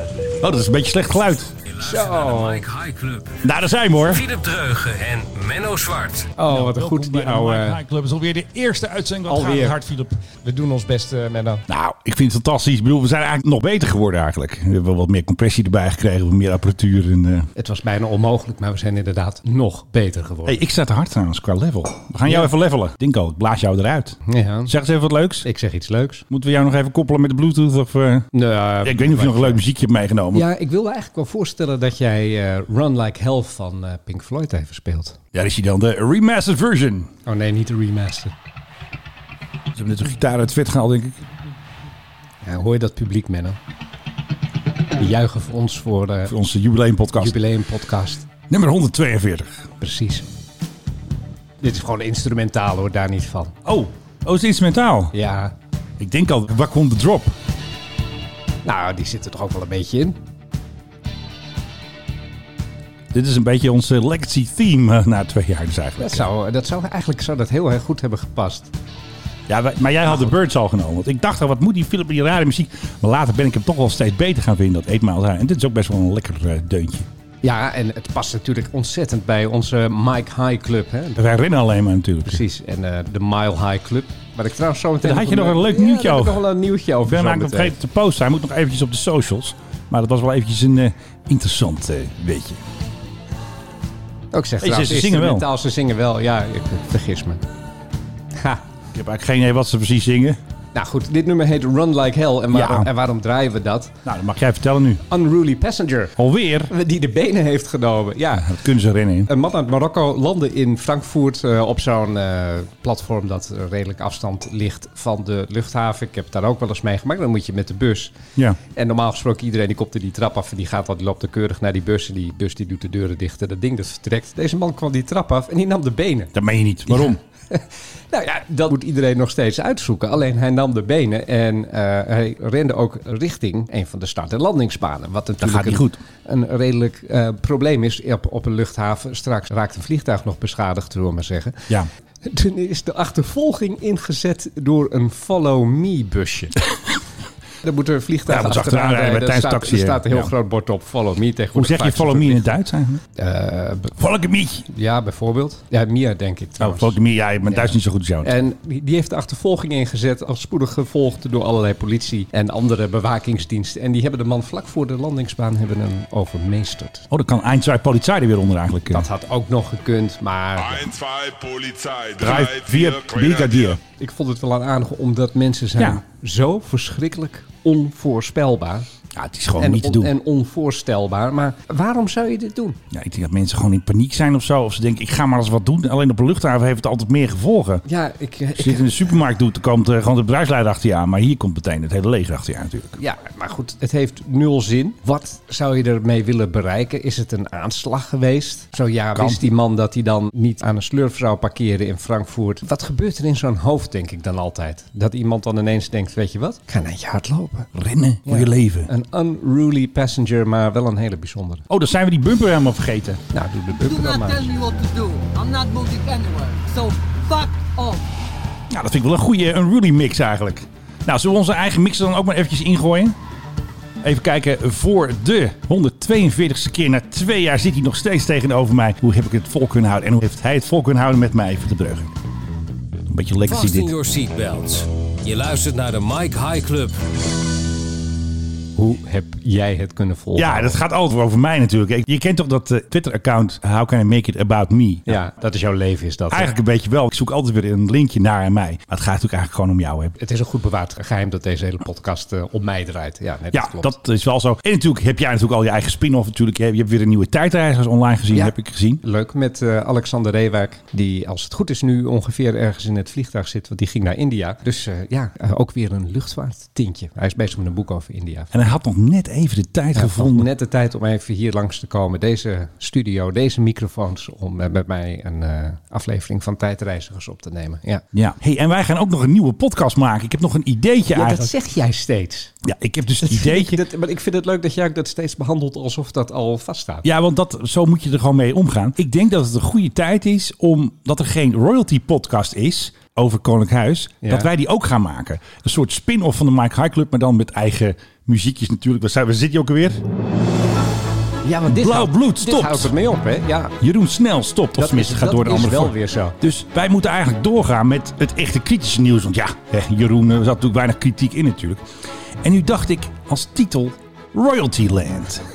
Oh, dat is een beetje slecht geluid. Zo. Mike High Club. Nou, daar zijn we hoor. Philip Dreugen en Menno Zwart. Oh, wat een goed die oude... Club is alweer de eerste uitzending. Wat gaat het hard, Philip. We doen ons best, eh, Menno. Nou, ik vind het fantastisch. Ik bedoel, we zijn eigenlijk nog beter geworden eigenlijk. We hebben wel wat meer compressie erbij gekregen, wat meer apparatuur. En, eh. Het was bijna onmogelijk, maar we zijn inderdaad nog beter hey, geworden. ik sta te hard trouwens qua level. We gaan jou even levelen. Dinko, ik blaas jou eruit. Ja. Zeg eens even wat leuks. Ik zeg iets leuks. Moeten we jou nog even koppelen met de bluetooth? Of, eh? Nou, Ik weet niet of je nog een leuk muziekje hebt meegenomen. Ja, Ja, ik wilde eigenlijk wel voorstellen dat jij eh, Run Like Hell van eh, Pink Floyd heeft gespeeld. daar is hij dan, de remastered version. Oh nee, niet de remaster. Ze hebben net een gitaar uit het vet gehaald, denk ik. Ja, hoor je dat publiek, Menno? Die juichen voor ons voor de Voor onze jubileumpodcast. jubileumpodcast. Nummer 142. Precies. Dit is gewoon instrumentaal hoor, daar niet van. Oh, oh is het instrumentaal? Ja, Ik denk al, waar komt de drop? nou die zit er toch ook wel een beetje in. Dit is een beetje ons eh, legacy theme eh, na twee jaar dus eigenlijk. Dat zou, dat zou, eigenlijk zou dat heel erg goed hebben gepast. Ja, wij- maar jij had de Birds al genomen. Want ik dacht al, wat moet die Philip met die rare muziek? Maar later ben ik hem toch wel steeds beter gaan vinden, dat Eetmaal zijn. En dit is ook best wel een lekker eh, deuntje. Ja, en het past natuurlijk ontzettend bij onze Mike High Club. Hè? Wij rennen alleen maar natuurlijk. Precies, en eh, de Mile High Club. Maar ik trouwens zo meteen... Daar had je nog een leuk Ja, nieuwtje daar heb ik over. nog wel een nieuwtje Ik over. ben zo eigenlijk nog meteen. vergeten te posten. Hij moet nog eventjes op de socials. Maar dat was wel eventjes een eh, interessant eh, weetje. Ook zeg Hey, ze- trouwens, ze zingen wel. instrumentaal, Ze zingen wel, ja, ik ik vergis me. Ha. Ik heb eigenlijk geen idee wat ze precies zingen. Nou goed, dit nummer heet Run Like Hell. En waarom, Ja. en waarom draaien we dat? Nou, dat mag jij vertellen nu. Unruly Passenger, Alweer. die de benen heeft genomen. Ja, Dat kunnen ze rennen in. Een man Eh, uit Marokko landde in Frankfurt eh, op zo'n eh, platform dat eh, redelijk afstand ligt van de luchthaven. Ik heb het daar ook wel eens meegemaakt. Dan moet je met de bus. Ja. En normaal gesproken iedereen die komt er die trap af en die gaat dan, die loopt dan keurig naar die bus. En die bus die doet de deuren dicht en dat ding dat vertrekt. Deze man kwam die trap af en die nam de benen. Dat meen je niet. Waarom? Nou ja, dat moet iedereen nog steeds uitzoeken. Alleen hij nam de benen en eh, hij rende ook richting een van de start- en landingsbanen. Wat natuurlijk gaat niet een- goed. een redelijk eh, probleem is op, op een luchthaven. Straks raakt een vliegtuig nog beschadigd, zullen we maar zeggen. Ja. Toen is de achtervolging ingezet door een follow me busje. Dan moet er een vliegtuig Ja, moet achteraan achteraan rijden rijden. bij Er staat, tijdens er taxiën. staat een heel Ja. groot bord op. Follow me tegenwoordig. Hoe zeg je vaak zo follow me in het Duits eigenlijk? verplicht. Eh, be- Follow me! ja, bijvoorbeeld. Ja, Mia denk ik Oh, trouwens. follow me. Ja, ik ben Duits niet zo goed als jou. En die die heeft de achtervolging ingezet, als spoedig gevolgd door allerlei politie en andere bewakingsdiensten. En die hebben de man vlak voor de landingsbaan hebben hem overmeesterd. Oh, dan kan Eindzwaai Polizei er weer onder eigenlijk. eh. Dat had ook nog gekund, maar 1, 2, Polizei. Drei, 3, vier, 4, Brigadier. ik vond het wel aan aardig omdat mensen zijn Ja. zo verschrikkelijk onvoorspelbaar. Ja, het is gewoon en, niet te on- doen. en onvoorstelbaar. Maar waarom zou je dit doen? Ja, ik denk dat mensen gewoon in paniek zijn of zo. Of ze denken, ik ga maar eens wat doen. Alleen op een luchthaven heeft het altijd meer gevolgen. Ja, ik, Als je dit in de supermarkt doet, dan komt eh, gewoon de bedrijfsleider achter je aan. Maar hier komt meteen het hele leger achter je aan natuurlijk. ja, maar goed, het heeft nul zin. Wat zou je ermee willen bereiken? Is het een aanslag geweest? Zo ja, Kan. wist die man dat hij dan niet aan een slurf zou parkeren in Frankfurt? Wat gebeurt er in zo'n hoofd, denk ik dan altijd? Dat iemand dan ineens denkt, weet je wat? Ik ga naar je hart lopen. Rennen voor je leven. Een unruly passenger, maar wel een hele bijzondere. Oh, dan zijn we die bumper helemaal vergeten. Nou, doe de Do bumper dan not tell maar. me what to do. I'm not moving anywhere. So fuck off. Ja, Nou, dat vind ik wel een goede unruly mix eigenlijk. Nou, zullen we onze eigen mix er dan ook maar eventjes ingooien? Even kijken, voor de 142ste keer na twee jaar zit hij nog steeds tegenover mij. Hoe heb ik het vol kunnen houden? En hoe heeft hij het vol kunnen houden met mij, Even de Breugen? Een beetje legacy Fasten dit. your seatbelts. Je luistert naar de Mike High Club. Hoe heb jij het kunnen volgen? Ja, dat gaat altijd over mij natuurlijk. Je kent toch dat eh, Twitter-account How Can I Make It About Me? ja, dat is jouw leven, is dat. hè? Eigenlijk een beetje wel. Ik zoek altijd weer een linkje naar mij. Maar het gaat natuurlijk eigenlijk gewoon om jou. Hè? Het is een goed bewaard geheim dat deze hele podcast eh, op mij draait. Ja, nee, dat Ja, klopt. dat is wel zo. En natuurlijk heb jij natuurlijk al je eigen spin-off natuurlijk. Je hebt- je hebt weer een nieuwe tijdreizigers online gezien, Ja. heb ik gezien. Leuk met eh, Alexander Reewijk, die als het goed is nu ongeveer ergens in het vliegtuig zit, want die ging naar India. Dus eh, ja, eh, ook weer een luchtvaarttintje. Hij is bezig met een boek over India. En hij had nog net even de tijd Hij had gevonden. net de tijd om even hier langs te komen, deze studio, deze microfoons, om eh, met mij een eh, aflevering van Tijdreizigers op te nemen. Ja. Ja. Hey, en wij gaan ook nog een nieuwe podcast maken. Ik heb nog een ideetje Ja, dat eigenlijk. zeg jij steeds. Ja, ik heb dus het ideetje. Dat, maar ik vind het leuk dat jij ook dat steeds behandelt alsof dat al vaststaat. Ja, want dat, zo moet je er gewoon mee omgaan. Ik denk dat het een goede tijd is omdat er geen royalty podcast is over Koninklijk Huis. Ja. Dat wij die ook gaan maken. Een soort spin-off van de Mike High Club, maar dan met eigen muziekjes natuurlijk. Waar zijn- waar zit je ook alweer? Ja, want dit Blauw houdt- bloed, Dit stopt. houdt het mee op, hè? Ja. Jeroen Snel stopt. Of Dat tenminste, is- gaat dat door de is andere wel vorm. weer zo. Dus wij moeten eigenlijk doorgaan met het echte kritische nieuws. Want ja, hè, Jeroen, er zat natuurlijk weinig kritiek in natuurlijk. En nu dacht ik als titel Royalty Land.